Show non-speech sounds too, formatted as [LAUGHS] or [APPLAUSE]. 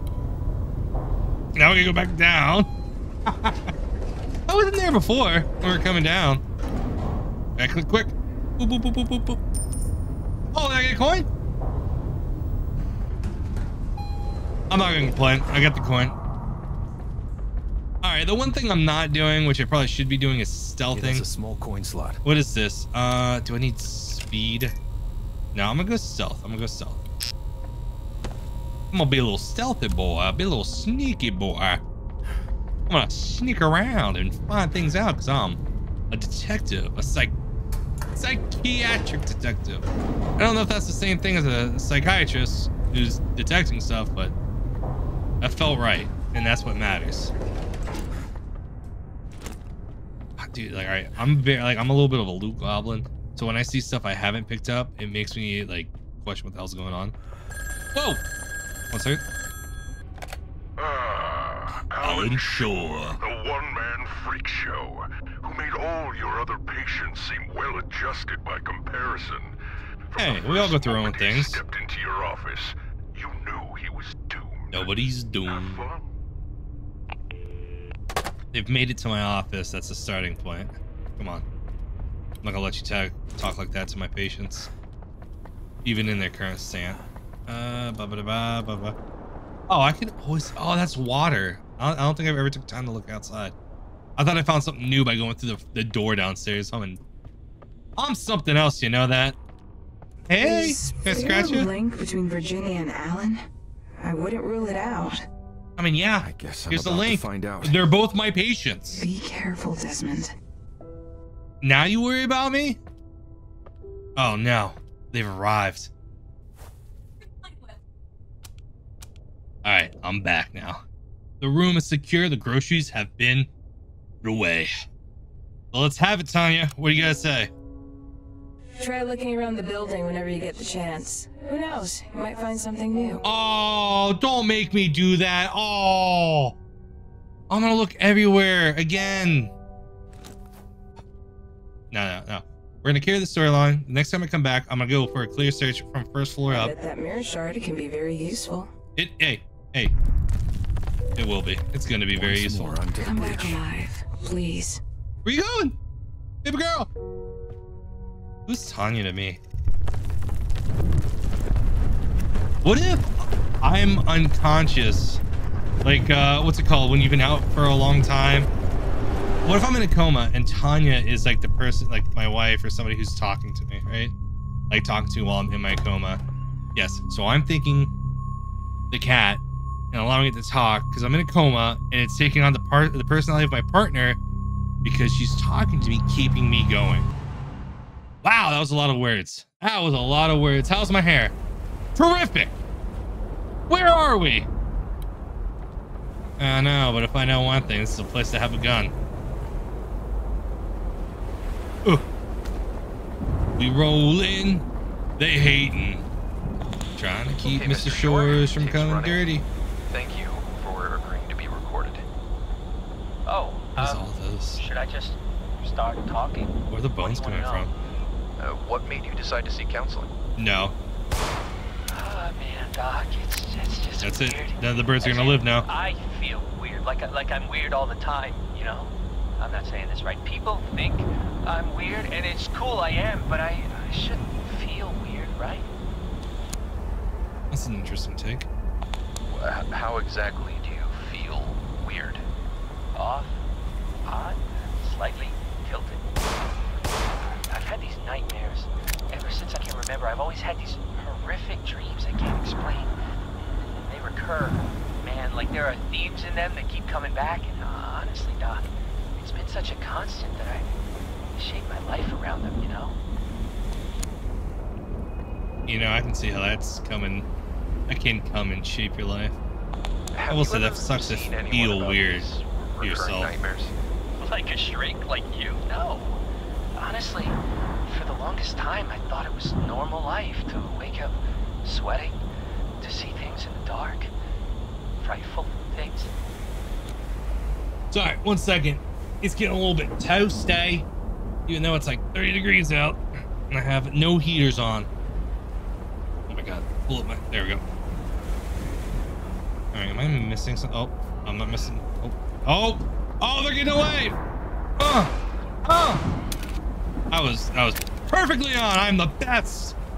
Now we can go back down. [LAUGHS] I wasn't there before when we were coming down. I click quick. Boop, boop, boop, boop, boop, boop. Oh, did I get a coin? I'm not gonna complain. I got the coin. All right, the one thing I'm not doing, which I probably should be doing, is Yeah, stealthing. that's a small coin slot. What is this? Uh, do I need speed? No, I'm gonna go stealth. I'm gonna go stealth. I'm gonna be a little stealthy boy. I'll be a little sneaky boy. I'm gonna sneak around and find things out because I'm a detective, a psych, psychiatric detective. I don't know if that's the same thing as a psychiatrist who's detecting stuff, but that felt right, and that's what matters. Ah, Dude, like, all right, I'm very, like, I'm a little bit of a loot goblin. So when I see stuff I haven't picked up, it makes me like question what the hell's going on. Whoa! One second. Ah, Alan Shore, the one-man freak show, who made all your other patients seem well-adjusted by comparison. From Hey, we all go through our own things. Stepped into your office, you knew he was doomed. Nobody's doomed. They've made it to my office. That's the starting point. Come on. I'm not gonna let you ta- talk like that to my patients, even in their current state. Uh, ba ba ba ba ba. Oh, I can always. Oh, that's water. I don't, I don't think I've ever took time to look outside. I thought I found something new by going through the, the door downstairs. I'm in. I'm something else. You know that. Hey, Is can I scratch you? link between Virginia and Alan? I wouldn't rule it out. I mean, yeah. I guess I'm Here's the about link. to find out. They're both my patients. Be careful, Desmond. Now you worry about me? Oh no, they've arrived. Alright, I'm back now. The room is secure, the groceries have been put away. Well, let's have it, Tanya. What do you guys say? Try looking around the building whenever you get the chance. Who knows? You might find something new. Oh, don't make me do that. Oh, I'm gonna look everywhere again. No, no, no. We're gonna carry the storyline. Next time I come back, I'm gonna go for a clear search from first floor up. that mirror shard can be very useful. It, hey, hey. It will be. It's gonna be very useful. more onto the Come back bridge. alive, please. Where you going? Baby girl. Who's Tanya to me? What if I'm unconscious? Like, uh, what's it called? When you've been out for a long time what if I'm in a coma and Tanya is like the person, like my wife or somebody who's talking to me, right? Like talking to while I'm in my coma. Yes. So I'm thinking the cat and allowing it to talk because I'm in a coma and it's taking on the part the personality of my partner because she's talking to me, keeping me going. Wow, that was a lot of words. That was a lot of words. How's my hair? Terrific. Where are we? I know, but if I know one thing, this is a place to have a gun. Ooh. We rolling, they hating. Trying to keep Okay, Mr. Shores from coming running. dirty. Thank you for agreeing to be recorded. Oh, What is um, all this? should I just start talking? Where are the bones What do you coming from? Uh, what made you decide to seek counseling? No, Doc, it's, it's just that's weird. it. Of the birds are gonna live now. I feel weird, like I- like I'm weird all the time, you know? I'm not saying this right. People think I'm weird, and it's cool, I am, but I, I shouldn't feel weird, right? That's an interesting take. How exactly do you feel weird? Off, odd, slightly tilted. I've had these nightmares ever since I can remember. I've always had these horrific dreams I can't explain. They recur, man, like there are themes in them that keep coming back. And uh, honestly, Doc, it's been such a constant that I shape my life around them, you know? You know, I can see how that's coming. I can come and shape your life. Have will say that sucks to feel weird yourself. Nightmares? [LAUGHS] Like a shrink like you? No. Honestly, for the longest time, I thought it was normal life to sweating, to see things in the dark, frightful things. Sorry, one second. It's getting a little bit toasty, even though it's like 30 degrees out, and I have no heaters on. Oh my god, pull up my. There we go. All right, am I missing some? Oh, I'm not missing. Oh, oh, oh, they're getting away. Oh, oh. I was, I was perfectly on. I'm the best.